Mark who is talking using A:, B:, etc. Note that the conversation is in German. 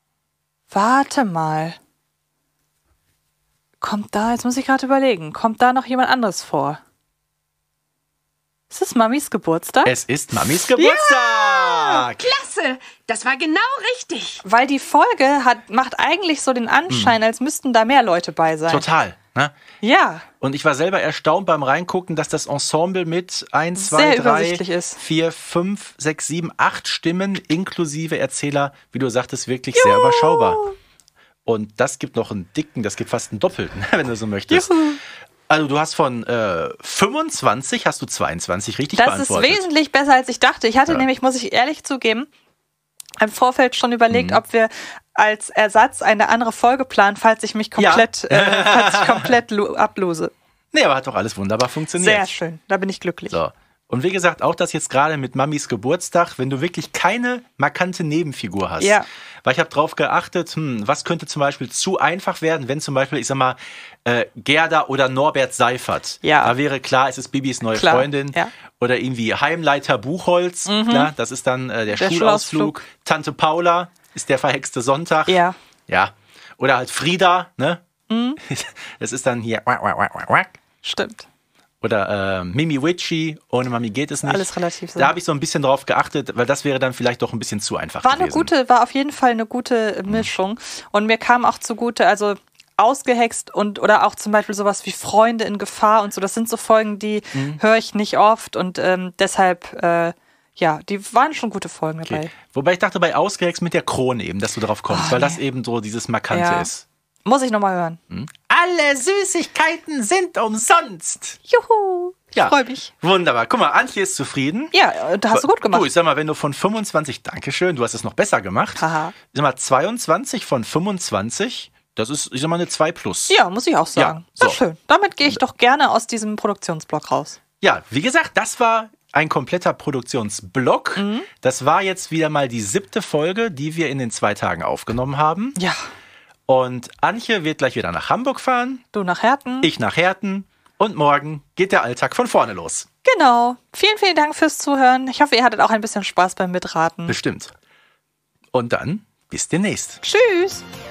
A: Warte mal. Kommt da, jetzt muss ich gerade überlegen, kommt da noch jemand anderes vor? Ist es Mamis Geburtstag?
B: Es ist Mamis Geburtstag!
C: Klasse, das war genau richtig.
A: Weil die Folge hat, macht eigentlich so den Anschein, als müssten da mehr Leute bei sein.
B: Total. Ne?
A: Ja.
B: Und ich war selber erstaunt beim Reingucken, dass das Ensemble mit 1, 2,
A: Sehr
B: 3,
A: übersichtlich ist.
B: 4, 5, 6, 7, 8 Stimmen inklusive Erzähler, wie du sagtest, wirklich sehr überschaubar. Und das gibt noch einen dicken, das gibt fast einen doppelten, wenn du so möchtest.
A: Juhu.
B: Also du hast von äh, 25 hast du 22 richtig
A: Das ist
B: beantwortet.
A: wesentlich besser, als ich dachte. Ich hatte
B: Ja.
A: nämlich, muss ich ehrlich zugeben, im Vorfeld schon überlegt,
B: Mhm.
A: ob wir als Ersatz eine andere Folge planen, falls ich mich komplett, äh, falls ich komplett lo- ablose.
B: Nee, aber hat doch alles wunderbar funktioniert.
A: Sehr schön. Da bin ich glücklich.
B: So. Und wie gesagt, auch das jetzt gerade mit Mamis Geburtstag, wenn du wirklich keine markante Nebenfigur hast.
A: Ja.
B: Weil ich habe drauf geachtet, hm, was könnte zum Beispiel zu einfach werden, wenn zum Beispiel, ich sag mal, äh, Gerda oder Norbert Seifert.
A: Ja.
B: Da wäre klar, es ist Bibis neue
A: Klar,
B: Freundin.
A: ja. Mhm.
B: Oder irgendwie Heimleiter Buchholz. Klar, das ist dann äh, der,
A: Der
B: Schulausflug.
A: Schulausflug.
B: Tante Paula ist der verhexte Sonntag.
A: Ja. Mhm.
B: Ja. Oder halt Frieda, ne? Das ist dann hier. wack, wack, wack, wack, wack.
A: Stimmt.
B: Oder äh, Mimi Witchy, ohne Mami geht es nicht.
A: Alles relativ so.
B: Da habe ich so ein bisschen drauf geachtet, weil das wäre dann vielleicht doch ein bisschen zu einfach
A: War eine
B: gewesen.
A: gute, war auf jeden Fall eine gute Mischung. Und mir kam auch zugute, also ausgehext und oder auch zum Beispiel sowas wie Freunde in Gefahr und so. Das sind so Folgen, die
B: Mhm.
A: höre ich nicht oft und ähm, deshalb, äh, ja, die waren schon gute Folgen dabei.
B: Okay. Wobei ich dachte bei Ausgerex mit der Krone eben, dass du darauf kommst,
A: Oh,
B: weil
A: nee.
B: das eben so dieses Markante
A: Ja.
B: ist.
A: Muss ich nochmal hören.
B: Hm? Alle Süßigkeiten sind umsonst.
A: Juhu, ich
B: Ja.
A: freue mich.
B: Wunderbar. Guck mal, Antje ist zufrieden.
A: Ja, da hast du gut gemacht.
B: Du, ich sag mal, wenn du von 25, Dankeschön, du hast es noch besser gemacht.
A: Haha.
B: Ich sag mal, 22 von 25, das ist, ich sag mal, eine 2 plus.
A: Ja, muss ich auch sagen. Ja,
B: so.
A: schön. Damit gehe ich doch gerne aus diesem Produktionsblock raus.
B: Ja, wie gesagt, das war ein kompletter Produktionsblock.
A: Mhm.
B: Das war jetzt wieder mal die siebte Folge, die wir in den zwei Tagen aufgenommen haben.
A: Ja,
B: Und Antje wird gleich wieder nach Hamburg fahren,
A: du nach Herten.
B: ich nach Herten und morgen geht der Alltag von vorne los.
A: Genau. Vielen, vielen Dank fürs Zuhören. Ich hoffe, ihr hattet auch ein bisschen Spaß beim Mitraten.
B: Bestimmt. Und dann bis demnächst.
A: Tschüss.